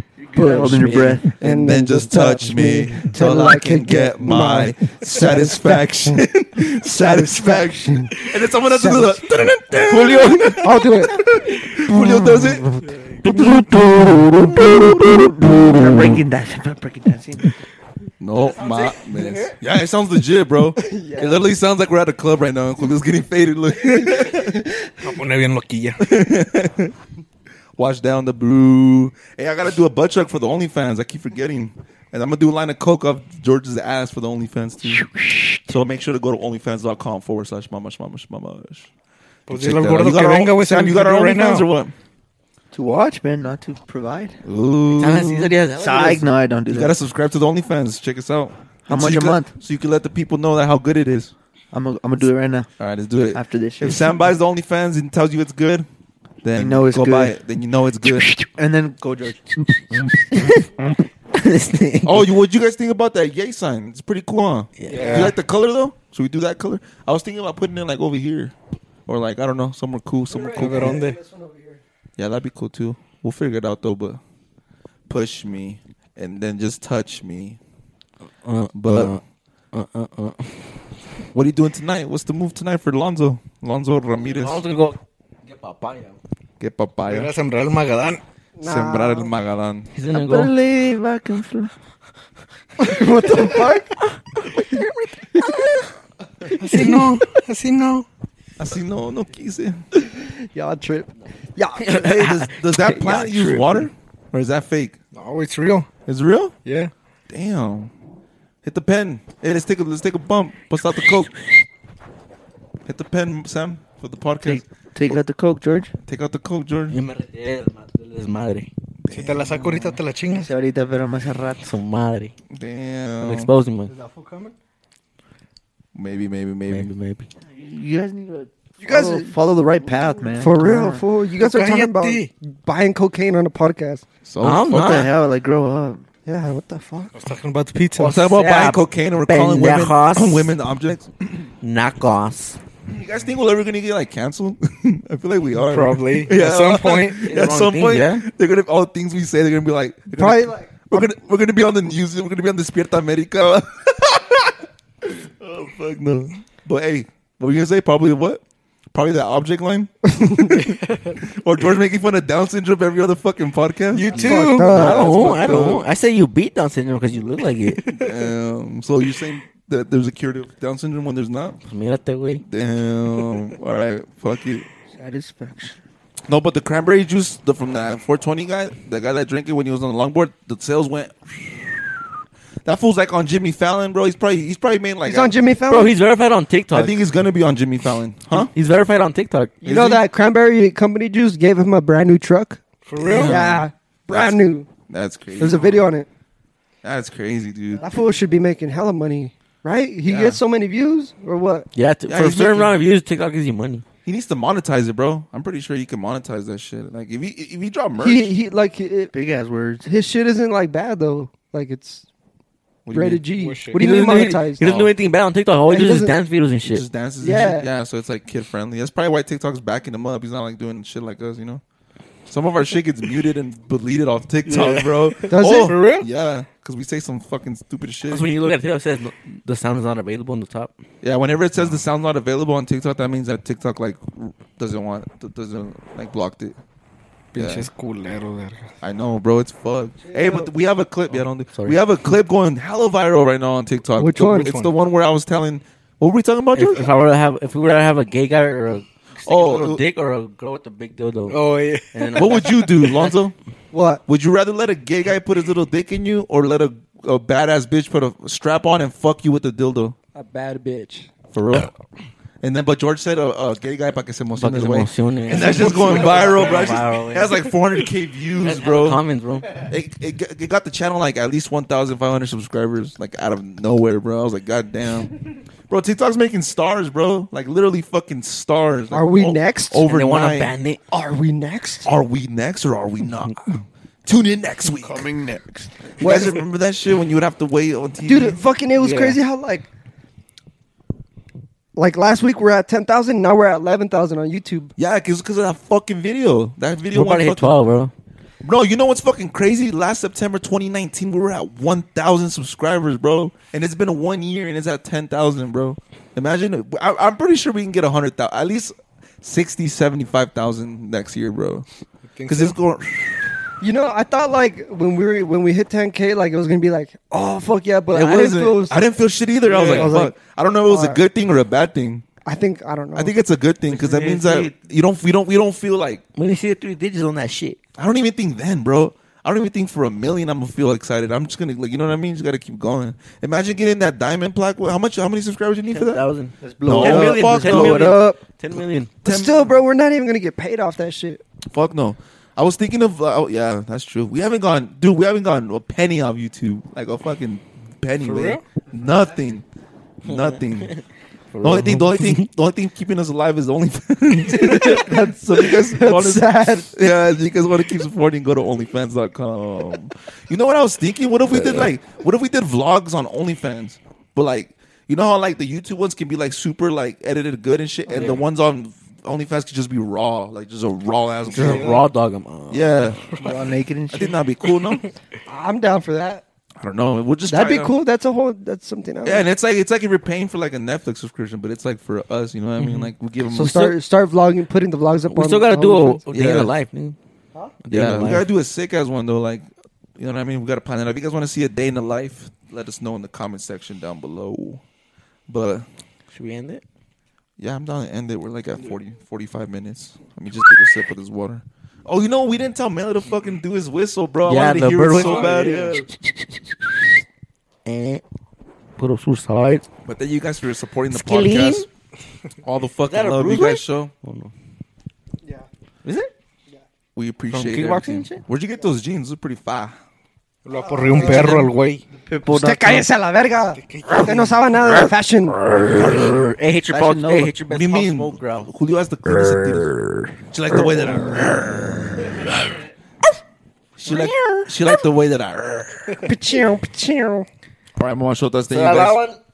Push me. And then just touch me till I can get my satisfaction. satisfaction. And then someone else does the Julio, I'll do it. Julio does it. breaking dancing, breaking dancing. No, my man. Yeah, it sounds legit, bro. It literally sounds like we're at a club right now. and Julio's getting faded. Look, Va a poner bien loquilla. wash down the blue. Hey, I gotta do a butt check for the OnlyFans. I keep forgetting. And I'm gonna do a line of coke off George's ass for the OnlyFans too. So make sure to go to OnlyFans.com forward slash mama mama mama. Pues dile al gordo que our- venga, güey. se Sam, lo you got our digo right OnlyFans or now. what? To watch, man, not to provide. Ooh. Así sería. Psych. No, I don't do You gotta that. subscribe to the OnlyFans. Check us out. How And much you a can- month? So you can let the people know that how good it is. I'm gonna I'm gonna do it right now All right, let's do it. after this. Shit. If Sam buys the OnlyFans and tells you it's good, then You know it's go buy good. it. Then you know it's good. and then go, George. oh, you, what you guys think about that yay sign? It's pretty cool, huh? Yeah. You like the color though? Should we do that color? I was thinking about putting it like over here, or like I don't know, somewhere cool, somewhere cool. ¿De dónde? Yeah, that'd be cool too. We'll figure it out though. But push me and then just touch me. But what are you doing tonight? What's the move tonight for Lonzo? Lonzo Ramirez. Vamos a go. Get papaya. Get Era papaya. sembrar el Magadán. Sembrar el Magalán. He's gonna go. Believe I can fly. What the fuck? Así no, así no. Así no, no quise. Y'all trip. Y'all. Hey, does, does that plant use water? Or is that fake? No, it's real. It's real? Yeah. Damn. Hit the pen. Hey, let's take a let's take a bump. Bust out the coke. Hit the pen, Sam, for the podcast. Take, take out the coke, George. Take out the coke, Jordan. Yo me retiré del ma- del desmadre. Si te la saco ahorita, te la chingas. Se ahorita, pero más a rato. Su madre. Damn. Exposing me. Maybe, maybe, Maybe, maybe. maybe. You guys need to. You guys- follow, follow the right path, man. For Come real, on. fool. You guys are talking about Cállate. buying cocaine on a podcast. So I'm fuck What the not. hell? Like, grow up. Yeah, what the fuck? I was talking about the pizza. What's that about Yeah, buying cocaine or calling women, pendejos. calling women objects? Knockoffs. You guys think we're ever gonna get like canceled? I feel like we are. Probably. At some point. At Wrong some thing, point, yeah. they're gonna all things we say. They're gonna be like they're gonna- Probably like We're gonna we're gonna be on the news. We're gonna be on Despierta America. oh fuck no! But hey, what were you gonna say? Probably what? Probably that object line. or George making fun of Down syndrome every other fucking podcast. You fucked I too. up. don't know. I don't know. I say you beat Down syndrome because you look like it. Damn. So you're saying that there's a cure to Down syndrome when there's not? Mírate, güey. Damn. All right. Fuck you. Satisfaction. No, but the cranberry juice the, from that 420 guy, the guy that drank it when he was on the longboard, the sales went. That fool's like on Jimmy Fallon, bro. He's probably he's probably made like He's on Jimmy Fallon. Bro, he's verified on TikTok. I think he's gonna be on Jimmy Fallon, huh? he's verified on TikTok. you know he? that cranberry company juice gave him a brand new truck. For real. Yeah, brand That's- new. That's crazy. There's a video on it. That's crazy, dude. That fool should be making hella money. right? He Yeah. gets so many views or what? Yeah, to, Yeah, for a he's certain making- amount of views, TikTok gives you money. He needs to monetize it, bro. I'm pretty sure you can monetize that shit. Like if you if you drop merch, He he like it, Big ass words. his shit isn't like bad though. Like it's what do you mean? rated G. What shit? What do you mean doesn't do- he monetized? doesn't do anything bad on TikTok. All he Yeah, he does is doesn't- dance videos and shit. just dances. Yeah. and shit. yeah. So it's like kid friendly. That's probably why TikTok's backing him up. He's not like doing shit like us, you know. Some of our shit gets muted and deleted off TikTok, bro. Oh, Does it? For real? Yeah, because we say some fucking stupid shit. That's when you look at TikTok, it says "No, the sound is not available on the top. Yeah, whenever it says the sound's not available on TikTok, that means that TikTok like r- doesn't want th- doesn't like blocked it. Yeah, Pinches culero, verga. I know, bro. It's fucked. Hey, but th- we have a clip. Yeah, I don't. think- sorry. We have a clip going hella viral right now on TikTok. Which The- one? It's Which the one where I was telling. What were we talking about, If, George? if I were to have, if we were to have a gay guy or a Oh, oh, little uh, dick or a girl with a big dildo, Oh, yeah. and then What would you do, Lonzo? What? Would you rather let a gay guy put his little dick in you, or let a, a badass bitch put a strap on and fuck you with a dildo? A bad bitch. For real. And then, but George said a, a gay guy para que se emocione fucking his way. emotion And that's just going viral, bro. That's just- Viral, yeah. That's like 400k views, bro. bro. Comments, bro. It, it, got- it got the channel like at least 1,500 subscribers, like out of nowhere, bro. I was like, God damn, bro. TikTok's making stars, bro. Like literally fucking stars. Like, Are we next? Overnight. And they want to ban it. Are we next? Are we next or are we not? Tune in next week. Coming next. You guys remember that shit when you would have to wait on TV? Dude, it fucking it was Yeah. crazy how like like last week we are at ten thousand, now we're at eleven thousand on YouTube. yeah, because of that fucking video. That video. We're about to went hit fucking- twelve, bro. Bro, you know what's fucking crazy? Last September 2019, we were at 1,000 subscribers, bro. And it's been one year and it's at 10,000, bro. Imagine, I, I'm pretty sure we can get 100,000, at least 60, 75,000 next year, bro. think Because so? it's going, You know, I thought like when we were when we hit ten K, like it was gonna be like, oh fuck yeah, but it I didn't wasn't. feel it was, I didn't feel shit either. I was Yeah. like, I was fuck. like, I don't know if it was a alright. good thing or a bad thing. I think I don't know. I think it's a good thing because that means that you don't, we don't, we don't feel like, When you see the three digits on that shit, I don't even think then, bro. I don't even think for a million I'm gonna feel excited. I'm just gonna like, you know what I mean? You just gotta keep going. Imagine getting that diamond plaque. How much? How many subscribers you need for ten that? thousand. blow ten it up. million, Fuck ten no. blow it million. up. Ten million. But 10 still, bro, we're not even gonna get paid off that shit. Fuck no. I was thinking of uh, oh, yeah, that's true. We haven't gone, dude. We haven't gone a penny off YouTube, like a fucking penny. For man. real? Nothing, nothing. The only thing, the only thing, the only thing keeping us alive is OnlyFans. that's so you guys wanna- sad. Yeah, if you guys want to keep supporting, go to OnlyFans.com. You know what I was thinking? What if we did like, what if we did vlogs on OnlyFans? But like, you know how like the YouTube ones can be like super like edited good and shit, and the ones on OnlyFans could just be raw, like just a raw uh, ass. Just a raw dog. I'm on. Yeah, All naked and I shit. think that'd be cool. No, I'm down for that. I don't know. We'll just That'd try be it out. cool. That's a whole that's something else. Yeah, and it's like it's like if you're paying for like a Netflix subscription, but it's like for us. You know what I Mm-hmm. mean? Like we give them. so start start vlogging, putting the vlogs up We on still gotta on do OnlyFans. a, a day in Yeah. the life, dude. A day in yeah, the we life. gotta do a sick ass one though. Like, you know what I mean? We gotta plan it out. If you guys want to see a day in the life, let us know in the comment section down below. But Should we end it? yeah, I'm down to end it. We're like at 40, 45 minutes. Let me just take a sip of this water. Oh, you know we didn't tell Melo to fucking do his whistle, bro. I Yeah, wanted to the hear bird it whistle. so bad. Yeah. Yeah. And put us through side. But thank you guys for supporting the Skilly? podcast. All the fucking a love you Bruiser? guys show. Oh, no. Yeah. Is it? We appreciate kickboxing it. and shit? Where'd you get those jeans? They're pretty fire. Lo aporrió un perro al güey. Usted cállese a la verga. Usted no sabe nada de fashion. Eh, Hey, hit your ball. Hey, hit your What best do you mean? possible ground. Julio has the cleanest sentidos. She like the way that I. She like she like the way that I. All Picheo, picheo. right, mama shotas. Thank you guys.